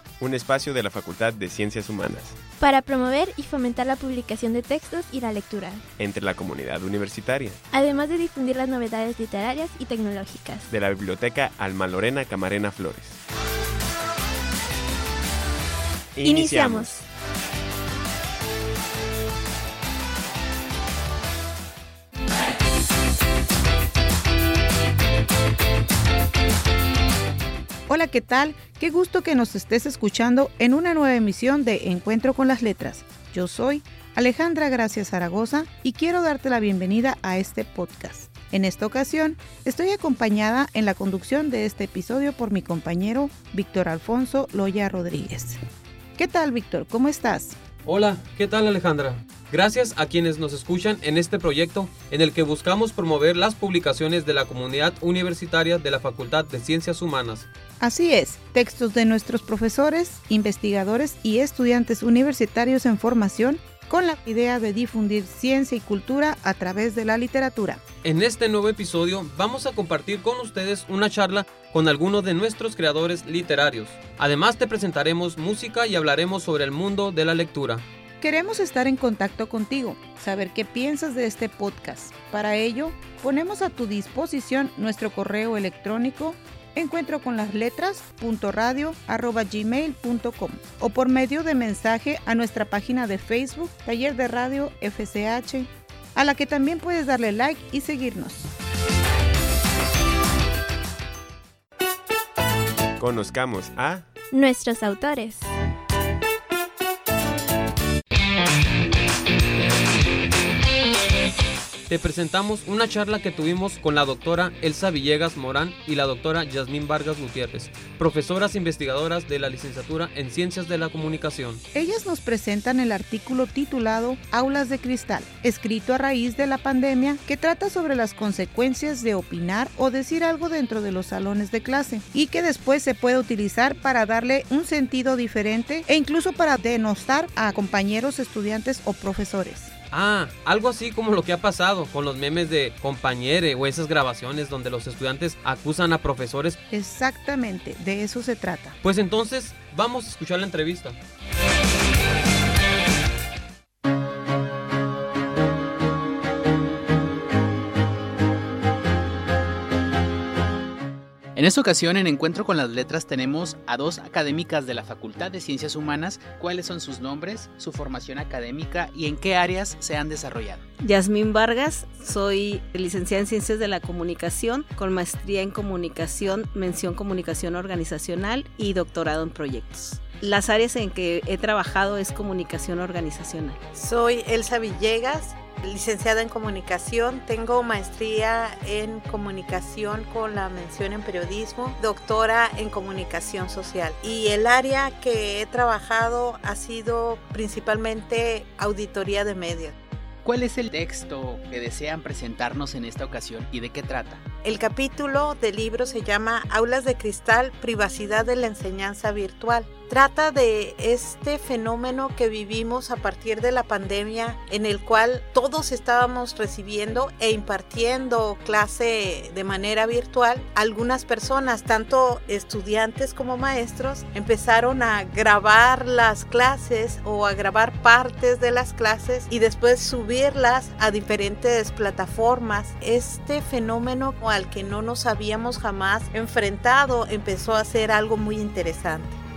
Un espacio de la Facultad de Ciencias Humanas. Para promover y fomentar la publicación de textos y la lectura. Entre la comunidad universitaria. Además de difundir las novedades literarias y tecnológicas. De la Biblioteca Alma Lorena Camarena Flores. Iniciamos. Hola, ¿qué tal? Qué gusto que nos estés escuchando en una nueva emisión de Encuentro con las Letras. Yo soy Alejandra Gracias Zaragoza y quiero darte la bienvenida a este podcast. En esta ocasión estoy acompañada en la conducción de este episodio por mi compañero Víctor Alfonso Loya Rodríguez. ¿Qué tal, Víctor? ¿Cómo estás? Hola, ¿qué tal Alejandra? Gracias a quienes nos escuchan en este proyecto en el que buscamos promover las publicaciones de la comunidad universitaria de la Facultad de Ciencias Humanas. Así es, textos de nuestros profesores, investigadores y estudiantes universitarios en formación con la idea de difundir ciencia y cultura a través de la literatura. En este nuevo episodio vamos a compartir con ustedes una charla con algunos de nuestros creadores literarios. Además te presentaremos música y hablaremos sobre el mundo de la lectura. Queremos estar en contacto contigo, saber qué piensas de este podcast. Para ello, ponemos a tu disposición nuestro correo electrónico encuentro con las letras gmail.com o por medio de mensaje a nuestra página de Facebook Taller de Radio FCH, a la que también puedes darle like y seguirnos. Conozcamos a nuestros autores. Te presentamos una charla que tuvimos con la doctora Elsa Villegas Morán y la doctora Yasmín Vargas Gutiérrez, profesoras investigadoras de la licenciatura en Ciencias de la Comunicación. Ellas nos presentan el artículo titulado Aulas de Cristal, escrito a raíz de la pandemia, que trata sobre las consecuencias de opinar o decir algo dentro de los salones de clase y que después se puede utilizar para darle un sentido diferente e incluso para denostar a compañeros, estudiantes o profesores. Ah, algo así como lo que ha pasado con los memes de compañere o esas grabaciones donde los estudiantes acusan a profesores. Exactamente, de eso se trata. Pues entonces, vamos a escuchar la entrevista. En esta ocasión, en Encuentro con las Letras, tenemos a dos académicas de la Facultad de Ciencias Humanas. ¿Cuáles son sus nombres, su formación académica y en qué áreas se han desarrollado? Yasmín Vargas, soy licenciada en Ciencias de la Comunicación, con maestría en Comunicación, mención Comunicación Organizacional y doctorado en Proyectos. Las áreas en que he trabajado es comunicación organizacional. Soy Elsa Villegas, licenciada en comunicación, tengo maestría en comunicación con la mención en periodismo, doctora en comunicación social. Y el área que he trabajado ha sido principalmente auditoría de medios. ¿Cuál es el texto que desean presentarnos en esta ocasión y de qué trata? El capítulo del libro se llama Aulas de Cristal, Privacidad de la Enseñanza Virtual. Trata de este fenómeno que vivimos a partir de la pandemia en el cual todos estábamos recibiendo e impartiendo clase de manera virtual. Algunas personas, tanto estudiantes como maestros, empezaron a grabar las clases o a grabar partes de las clases y después subirlas a diferentes plataformas. Este fenómeno al que no nos habíamos jamás enfrentado empezó a ser algo muy interesante